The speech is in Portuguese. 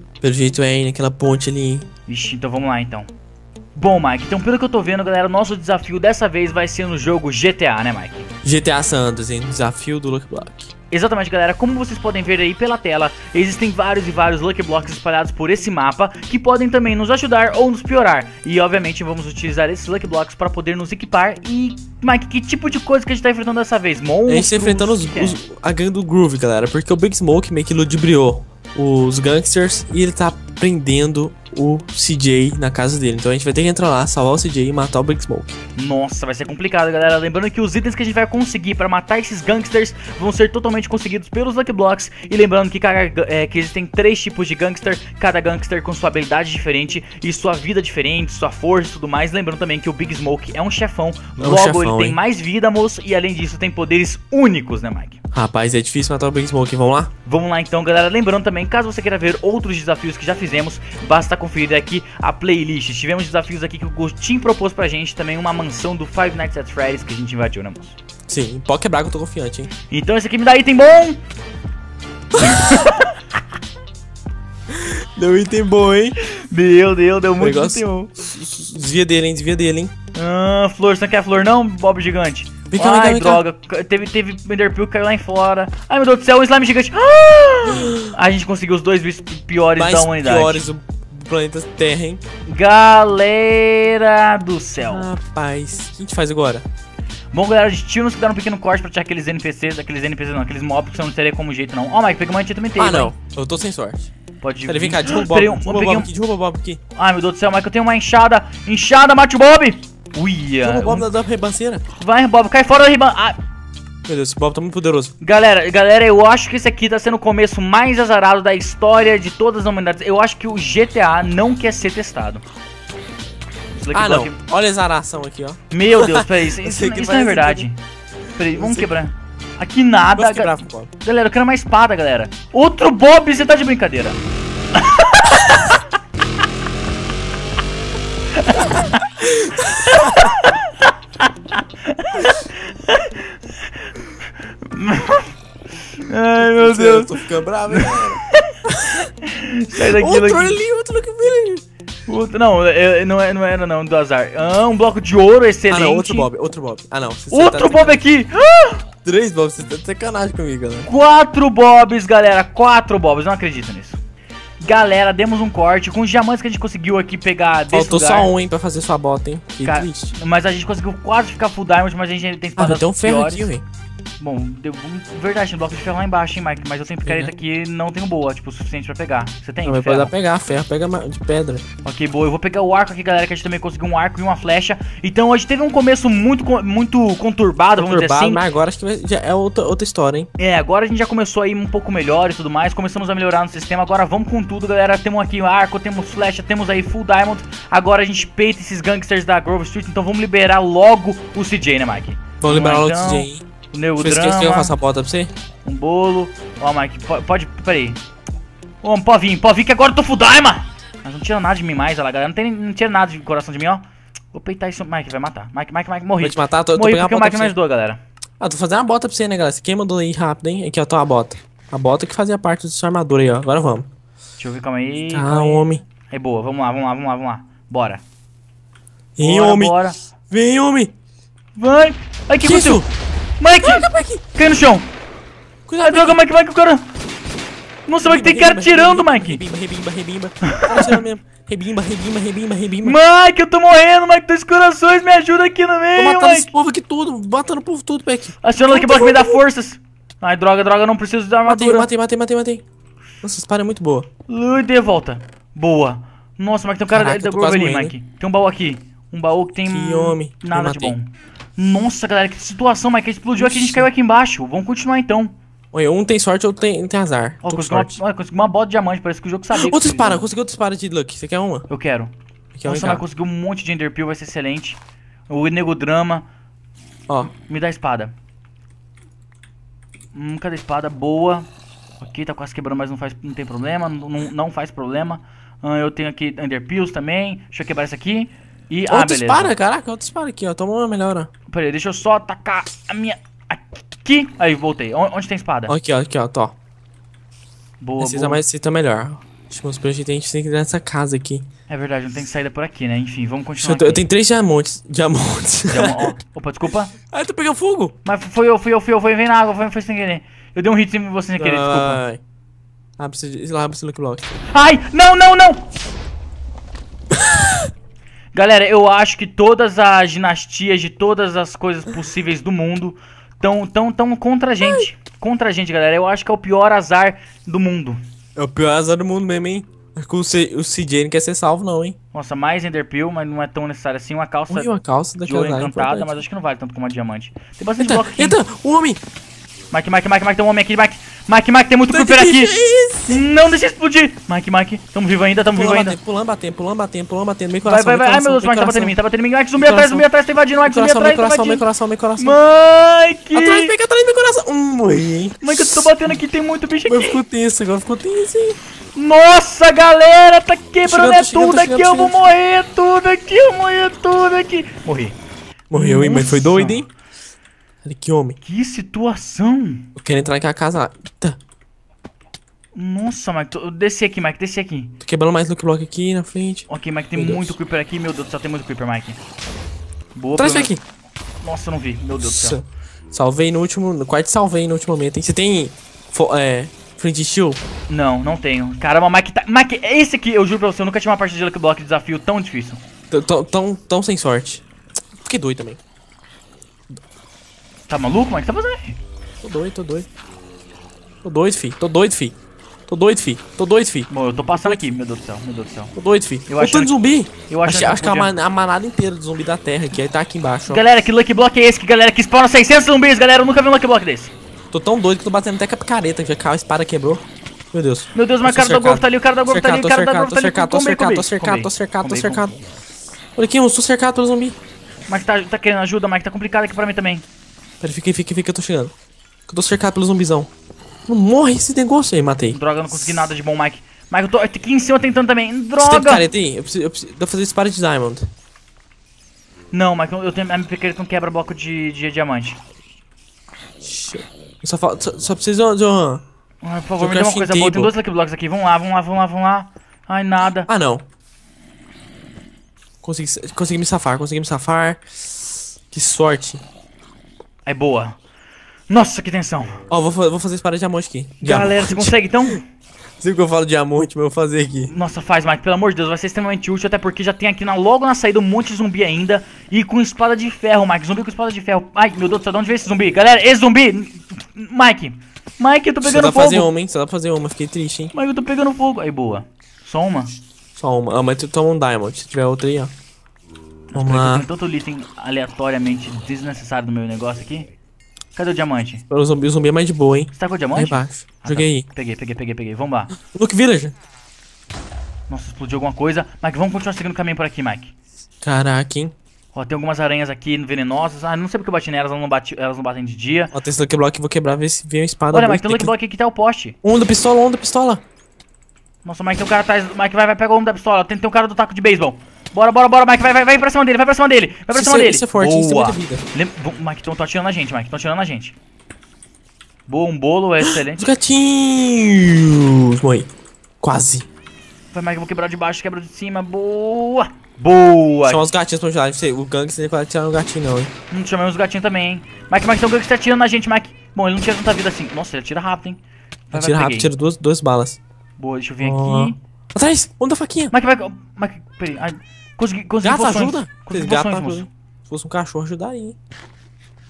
Pelo jeito é naquela ponte ali. Ixi, então vamos lá, então. Bom, Mike, então pelo que eu tô vendo, galera, o nosso desafio dessa vez vai ser no jogo GTA, né, Mike? GTA Santos, hein? Desafio do Lucky Block. Exatamente, galera. Como vocês podem ver aí pela tela, existem vários e vários Lucky Blocks espalhados por esse mapa que podem também nos ajudar ou nos piorar. E, obviamente, vamos utilizar esses Lucky Blocks para poder nos equipar. E, Mike, que tipo de coisa que a gente tá enfrentando dessa vez? Monstros? A gente tá enfrentando os, é? os- a gangue do Groove, galera. Porque o Big Smoke meio que ludibriou os gangsters e ele tá prendendo o CJ na casa dele. Então a gente vai ter que entrar lá, salvar o CJ e matar o Big Smoke. Nossa, vai ser complicado, galera. Lembrando que os itens que a gente vai conseguir para matar esses gangsters vão ser totalmente conseguidos pelos Lucky Blocks. E lembrando que, cada- é, que existem três tipos de gangster, cada gangster com sua habilidade diferente e sua vida diferente, sua força e tudo mais. Lembrando também que o Big Smoke é um chefão, É um logo chefão, ele tem hein? mais vida, moço, e além disso tem poderes únicos, né, Mike? Rapaz, é difícil matar o Big Smoke. Vamos lá? Vamos lá então, galera. Lembrando também, caso você queira ver outros desafios que já fizemos, basta conferir aqui a playlist. Tivemos desafios aqui que o Gostinho propôs pra gente, também uma mansão do Five Nights at Freddy's que a gente invadiu, né, moço? Sim, pode quebrar que eu tô confiante, hein? Então esse aqui me dá item bom. Deu item bom, hein? Deu, deu, deu muito item bom. Desvia dele, hein? Desvia dele, hein? Ah, flor, você não quer flor não, Bob Gigante? Vem cá, Ai, vem cá, vem cá. droga, ca- teve, teve Enderpeel que caiu lá em fora. Ai, meu Deus do céu, um slime gigante. Ah! A gente conseguiu os dois bichos piores Mais da humanidade. piores planeta Terra, hein? Galera do céu. Rapaz, o que a gente faz agora? Bom, galera, de tiros que deram um pequeno corte pra tirar aqueles NPCs, aqueles NPCs não, aqueles mobs que você não teria como jeito não. Ó, Mike, peguei uma também Ah, não. Eu tô sem sorte. Pode Peraí, vem cá, derruba o Bob. Derruba o Bob aqui, derruba o Bob aqui. Ai, meu Deus do céu, Mike, eu tenho uma enxada. Enxada, mate o Bob! Uia. Derruba o Bob da, da rebanceira. Vai, Bob, cai fora da riba. Ah, Meu Deus, esse Bob tá muito poderoso. Galera, galera, eu acho que esse aqui tá sendo o começo mais azarado da história de todas as humanidades. Eu acho que o GTA não quer ser testado. Ah, não. Block- Olha a zaração aqui, ó. Meu Deus, peraí, isso, isso, aqui isso não é verdade. Peraí, vamos quebrar. Aqui nada. Ga- quebrar. Galera, eu quero uma espada, galera. Outro Bob, você tá de brincadeira. Ai, meu Eu Deus. tô ficando bravo, hein, galera. Sai daqui, Outro daqui. ali, outro Lucky Village. Outro- não, é- é- não, é, não era não, do azar. Ah, um bloco de ouro excelente. Ah, não, outro Bob, outro Bob. Ah, não. Outro tá Bob aqui. Ah! Três Bob, você tá de sacanagem comigo, galera. Quatro Bobs, galera. Quatro Bobs. Não acredito nisso. Galera, demos um corte. Com os diamantes que a gente conseguiu aqui pegar desse Faltou lugar. só um, hein, pra fazer sua bota, hein. Que Cara, triste. Mas a gente conseguiu quase ficar full diamond, mas a gente ainda tem Ah, espadas tem um ferro piores. Bom, deu, verdade, tem bloco de ferro lá embaixo, hein, Mike. Mas eu tenho picareta Uhum. aqui e não tenho boa, tipo, o suficiente pra pegar. Você tem Não, vai ferro? poder pegar ferro, pega de pedra. Ok, boa. Eu vou pegar o arco aqui, galera, que a gente também conseguiu um arco e uma flecha. Então hoje teve um começo muito, muito conturbado, vamos dizer Conturbado, assim. mas agora acho que já é outra, outra história, hein. É, agora a gente já começou aí um pouco melhor e tudo mais, começamos a melhorar no sistema, agora vamos com tudo, galera, temos aqui arco, temos flecha, temos aí full diamond, agora a gente peita esses gangsters da Grove Street, então vamos liberar logo o CJ, né, Mike? Vamos lembrar o então, DJ, hein. Esquece que eu Neudrama, faço a bota pra você? um bolo, ó, Mike, po- pode, peraí. Ô, pode vir, pode vir que agora eu tô diamond! Mas não tira nada de mim mais, olha lá, galera, não, tem, não tira nada de coração de mim, ó. Vou peitar isso, Mike, vai matar, Mike, Mike, Mike, morri. Vou te matar, tô, tô morri pegando a porque o Mike me ajudou, galera. Ah, tô fazendo uma bota pra você, né, galera? Você quem mandou aí rápido, hein? Aqui, ó, tô a bota. A bota que fazia parte da sua armadura aí, ó. Agora vamos. Deixa eu ver, calma aí. Tá, calma aí. homem. É boa, vamos lá, vamos lá, vamos lá, vamos lá. Bora. Vem, bora, homem. Bora. Vem, homem. Vai. Ai, que, Que isso? Mike, Mike. cai no chão. Cuidado, Ai, droga, Mike, Mike, o cara. Nossa, Mike, tem cara tirando, Mike. Rebimba, rebimba, rebimba. Tirando mesmo. Rebimba, rebimba, rebimba, rebimba. Mike, eu tô morrendo, Mike, dois corações, me ajuda aqui no Tô meio, matando esse Mike. povo aqui tudo, matando o povo tudo, Peck. Aciona aqui bloco me dá forças. Ai, droga, droga, não preciso da Matei, armadura. matei, matei, matei, matei. Nossa, essa para é muito boa. Lui, dê volta. Boa. Nossa, Mike, tem um cara Caraca, da tô ali, Mike. Tem um baú aqui. Um baú que tem Que homem. nada de bom. Nossa, galera, que situação, Mike. Explodiu aqui, a gente caiu aqui embaixo. Vamos continuar então. Olha, um tem sorte, outro tem, tem azar. Ó, consegui uma, olha, consegui uma bola de diamante, parece que o jogo sabia. que Outro conseguia. dispara, consegui outro de Luck. Você quer uma? Eu quero. Aqui, Nossa, mas conseguiu um monte de Enderpeel, vai ser excelente. O Nego Drama, Ó, me dá a espada. Hum, cadê a espada? Boa. Ok, tá quase quebrando, mas não, faz, não tem problema, não, não- faz problema. Ah, eu tenho aqui Enderpeels também. Deixa eu quebrar isso aqui. E, ah, outro beleza. dispara, caraca, outro dispara aqui, ó. Toma uma melhor, ó. Peraí, deixa eu só atacar a minha Aqui. Aí, voltei. On- Onde tem espada? Aqui, ó, aqui, ó, tô. Boa, tá boa. mais, esse tá melhor. Acho que a gente tem que ir nessa casa aqui. É verdade, não tem saída por aqui, né? Enfim, vamos continuar Eu, tô- eu tenho três diamantes. Diamantes. Diamant- ó, Opa, desculpa. Ai, tu pegou fogo. Mas foi eu, fui eu, fui eu, foi vem na água, foi, foi sem querer. Eu dei um hit em você sem querer, desculpa. Ai. Abre esse, abre esse Lucky Block. Ai, não, não, não! Galera, eu acho que todas as dinastias de todas as coisas possíveis do mundo estão tão, tão contra a gente. Contra a gente, galera. Eu acho que é o pior azar do mundo. É o pior azar do mundo mesmo, hein? O, C, o CJ não quer ser salvo, não, hein? Nossa, mais Enderpeel, mas não é tão necessário assim. Uma calça Ui, uma calça de daquela ouro encantada, importante. mas acho que não vale tanto como a diamante. Tem bastante Eita, bloco aqui. eita, o homem! Mike, Mike, Mike, Mike, tem um homem aqui, Mike. Mike, Mike, tem muito creeper aqui. é? Não deixa explodir. Mike, Mike, tamo vivo ainda, tamo vivo ainda. pulando, batendo, pulando, batendo, pulando, batendo, meio Vai, coração, vai, vai. meio Ai, meu Deus, Mike tá batendo em mim, tá batendo em mim. Mike, zumbi atrás, zumbi atrás, tá invadindo, Mike, zumbi atrás, tá coração, invadindo. coração, meio coração. Mike! Atrás, pega atrás, meu coração. Hum, morri, hein? Mike, eu tô batendo aqui, tem muito bicho aqui. ficou tenso, agora ficou tenso, hein? Nossa, galera, tá quebrando é chegando, tudo aqui, eu vou morrer tudo aqui, eu vou morrer tudo aqui. Morri. Morreu, hein? Mas foi doido, hein? Olha que homem. Que situação. Eu quero entrar naquela casa lá. Eita, Nossa, Mike, tô... desci aqui, Mike, desci aqui. tô quebrando mais Lucky Block aqui na frente. Ok, Mike, tem Meu Deus. muito creeper aqui, meu Deus do céu, tem muito creeper, Mike. Boa, Traz pelo aqui. Nossa, eu não vi, meu Deus do céu. Nossa. Salvei no último. No quarto salvei no último momento, hein? Você tem. fo- É. Frente Steel? Não, não tenho. Caramba, Mike tá. Mike, esse aqui, eu juro pra você, eu nunca tive uma partida de Lucky Block de desafio tão difícil. Tão- Tão, tão, tão sem sorte. Fiquei doido também. Tá maluco, Mike? Tá fazendo aí? Tô doido, tô doido. Tô doido, fi. Tô doido, fi. Tô doido, fi. Tô doido, fi. Bom, eu tô passando aqui, meu Deus do céu, meu Deus do céu. Tô doido, fi. Eu Eu achando de zumbi. eu acho, que acho que a, podia- a manada inteira de zumbi da terra aqui. Aí tá aqui embaixo, ó. Galera, que Lucky Block é esse? Que galera que spawna 600 zumbis, galera? Eu nunca vi um Lucky Block desse. Tô tão doido que tô batendo até com a picareta, que a espada quebrou. Meu Deus. Meu Deus, mas o Tô cara da Golf tá ali, o cara da Golf tá ali, o cara da tô Golf tá ali. cercado, tô cercado, tô cercado, tô cercado, tô cercado. Olha aqui, eu sou cercado pelo zumbi. Mike tá, tá querendo ajuda, Mike, tá complicado aqui pra mim também. Pera, fica aí, fica aí, fica aí, eu tô chegando. Eu tô cercado pelo zumbizão. Não morre esse negócio aí, matei. Droga, eu não consegui nada de bom, Mike. Mike, eu tô aqui em cima tentando também. Você tem Droga! picareta aí? Eu preciso, eu preciso, eu fazer espada de diamond. Não, Mike, eu tenho. A minha picareta não quebra bloco de, de diamante. Eu só, falo, só, só preciso de um... Ai, por favor, me dê uma coisa boa. Tem table. dois Lucky Blocks aqui. Vamos lá, vamos lá, vamos lá, vamos lá. Ai, nada. Ah, não. Consegui, consegui me safar, consegui me safar. Que sorte. É boa. Nossa, que tensão. Ó, vou, vou fazer espada de diamante aqui. Galera, você consegue então? Sempre que eu falo diamante, mas eu vou fazer aqui. Nossa, faz, Mike, pelo amor de Deus, vai ser extremamente útil, até porque já tem aqui na, logo na saída um monte de zumbi ainda. E com espada de ferro, Mike. Zumbi com espada de ferro. Ai, meu Deus do céu, de onde veio esse zumbi? Galera, esse zumbi! Mike! Mike, eu tô Só dá pegando pra fazer fogo! uma, hein? Só dá pra fazer uma, fiquei triste, hein? Mike, eu tô pegando fogo. Aí, boa. Só uma? Só uma. Ah, mas tu toma um diamond. Se tiver outra aí, ó. Vamos eu lá. tenho tanto item aleatoriamente desnecessário no meu negócio aqui. Cadê o diamante? O zumbi, o zumbi é mais de boa, hein? Você tá com o Aí diamante? embaixo. Ah, Joguei aí. tá. Peguei, peguei, peguei, peguei. Vamos lá. Look Village. Nossa, explodiu alguma coisa. Mike, vamos continuar seguindo o caminho por aqui, Mike. Caraca, hein? Ó, tem algumas aranhas aqui venenosas. Ah, não sei porque eu bati nelas, elas não, bati, elas não batem de dia. Ó, tem esse Lucky Block vou quebrar, ver se vem uma espada. Olha. Mike, tem um Lucky Block aqui que tá o poste. Um da pistola, um da pistola. Nossa, Mike, tem um cara atrás. Mike, vai, vai, pega o homem da pistola. Tem, tem um cara do taco de beisebol. Bora, bora, bora, Mike, vai, vai, vai pra cima dele, vai pra cima dele. Vai pra Isso cima é- dele. isso é forte, isso tem Boa. muita vida. Lem- Mike, estão atirando na gente, Mike, estão atirando na gente. Boa, um bolo, é excelente. Os gatinhos. Morri. Quase. Vai, Mike, eu vou quebrar de baixo, quebra de cima. Boa. Boa. São os gatinhos pra ajudar. Não o gangster não vai tirar no gatinho, não, hein? Hum, chamei os gatinhos também, hein. Mike, Mike, tem um que tá atirando na gente, Mike. Bom, ele não tira tanta vida assim. Nossa, ele atira rápido, hein. Vai, vai, Tira rápido, tira duas, duas balas. Boa, deixa eu vir Ó. aqui. Atrás! Onde a faquinha? Mike, Mike, Mike, peraí. Ai, consegui, consegui Gato, poções. ajuda! Consegui Gato poções, ajuda. Se fosse um cachorro, ajudaria, hein?